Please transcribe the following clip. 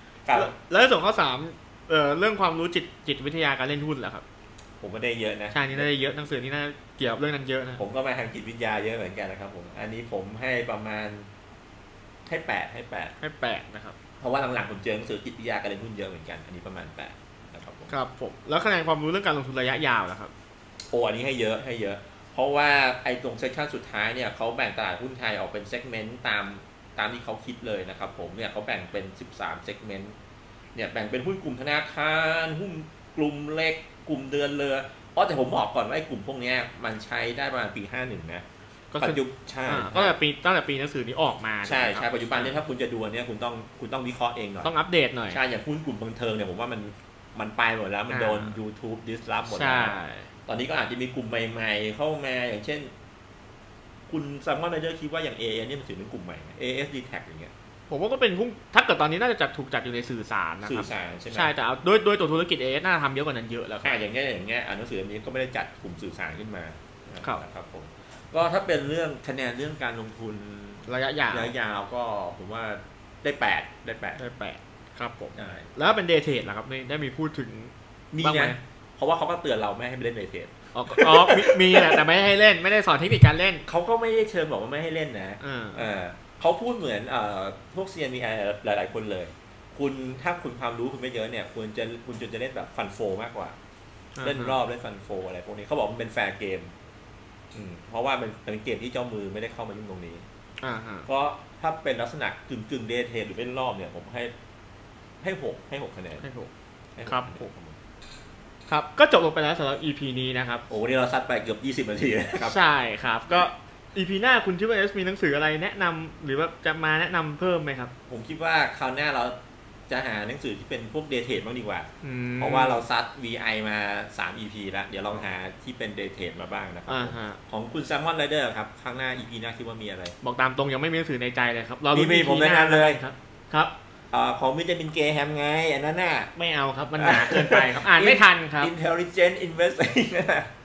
ครับ แล้วแล้วส่วนข้อสามเอ่อเรื่องความรู้จิตจิตวิทยาการเล่นหุ้นเหรอครับ ผมไม่ได้เยอะนะ ใช่นี่น่าจะเยอะหนังสือนี่น่าเกี่ยวกับเรื่องนั้นเยอะนะ ผมก็มาทางจิตวิทยาเยอะเหมือนกันนะครับ ผม อันนี้ผมให้ประมาณให้แปดให้แปด ให้แปดนะครับ เพราะว่าหลังๆผมเจอหนังสือจิตวิทยาการเล่นหุ้นเยอะเหมือนกัน อันนี้ประมาณแปดนะครับผม ครับผมแล้วคะแนนความรู้เรื่องการลงทุนระยะยาวเหรอครับ โอ้อันนี้ให้เยอะให้เยอะ เพราะว่าไอ้ตรงเซสชันสุดท้ายเนี่ยเขาแบ่งตลาดหุ้นไทยออกเป็นเซกเมนต์ตามตามที่เขาคิดเลยนะครับผมเนี่ยเขาแบ่งเป็น 13เซกเมนต์เนี่ยแบ่งเป็นหุ้นกลุ่มธนาคาร หุ้นกลุ่มเล็กกลุ่มเดือนเรืออ๋อแต่ผมบอกก่อนว่าไอ้กลุ่มพวกเนี้ยมันใช้ได้ประมาณปี 51 นะ ก็ ปั คื จ อ จุบันใช่ อ่าตั้งแต่ปีตั้งแต่ปีหนังสือนี้ออกมา ใช่ ไหม ใช่ปัจจุบันเนี่ยถ้าคุณจะดูอันเนี่ยคุณต้องคุณต้องวิเคราะห์เองหน่อย ต้องอัปเดตหน่อย ใช่ อย่างหุ้นกลุ่มบันเทิงเนี่ยผมว่ามันมันไปหมดแล้ว มัน อ่า โดน YouTube ดิสรับหมดแล้ ใช่ ว ตอนนี้ก็อาจจะมีกลุ่มใหม่ๆ เข้ามา อย่างเช่น คุณซัมมอนไรเดอร์คิดว่าอย่าง AA เนี่ยมันถือเป็นกลุ่มใหม่ไหม ASD tag อย่างเงี้ย ผมว่าก็เป็นหุ้นถ้าเกิดตอนนี้น่าจะจัดถูกจัดอยู่ในสื่อสารนะ สื่ คอบรัสารใช่ไหม ใช่แต่เอาด้วยด้วยตัวธุรกิจเอสน่าจะทำเยอะกว่านั้นเยอะแล้วครับ อ่าอย่างเงี้ยอย่างเงี้ยอ่านหนังสือเล่มนี้ก็ไม่ได้จัดกลุ่มสื่อสารขึ้นมา ครับ นะครับผมก็ถ้าเป็นเรื่องคะแนนเรื่องการลงทุน ระยะยาว ระยะยาวก็ผมว่าได้แปดได้แปด ได้แปดครับผม ได้ แล้วเป็นเดย์เทรดเหรอครับนี่ได้มีพูดถึง มี บ้างไหม นะเพราะว่าเขาก็เตือนเราไม่ให้ไปเล่นในเทป อ๋อก็อ๋อมีมีแหละแต่ไม่ให้เล่นไม่ได้สอนเทคนิคการเล่น เขาก็ไม่ได้เชิญบอกว่าไม่ให้เล่นนะ เออ เอ่อเขาพูดเหมือนเอ่อพวก CNBI หลาย ๆ คนเลย คุณถ้าคุณความรู้คุณไม่เยอะเนี่ยคุณจะคุณจะเล่นแบบฟันโฟมากกว่า เล่นรอบเล่นฟันโฟอะไรพวกนี้เขาบอกมันเป็นแฟร์เกมอืมเพราะว่ามันเป็นเกมที่เจ้ามือไม่ได้เข้ามายุ่งตรงนี้ อ่าฮะ ก็ถ้าเป็นลักษณะกึ่งกึ่งเดทเทหรือเล่นรอบเนี่ยผมให้ให้หกให้หกคะแนน ให้ถูก ให้หครับกะแนน ครับก็จบลงไปแล้วสำหรับ EP นี้นะครับ โอ้วันนี้เราซัดไปเกือบยี่สิบ20 นาทีนะครับ ใช่ครับก็ EP หน้าคุณชื่อว่าเอสมีหนังสืออะไรแนะนำหรือว่าจะมาแนะนำเพิ่มไหมครับ ผมคิดว่าคราวหน้าเรา จะหาหนังสือที่เป็นพวกเดทเทดบ้างดีกว่า อืม เพราะว่าเราซัด VI มา 3 EP แล้ว เดี๋ยวลองหาที่เป็นเดทเทดมาบ้างนะครับ อ่าฮะ ของคุณแซมมอนไรเดอร์ครับ ข้างหน้า EP หน้าคิดว่ามีอะไร บอกตามตรงยังไม่มีหนังสือในใจเลยครับ เรา มี มี มีผมแนะนำเลย ครับ ครับ เอ่อของวิตามินเกแฮมไง อันนั้นน่ะ ไม่เอาครับมันหนาเกินไปครับ อ่านไม่ทันครับ Intelligent Investing น่ะ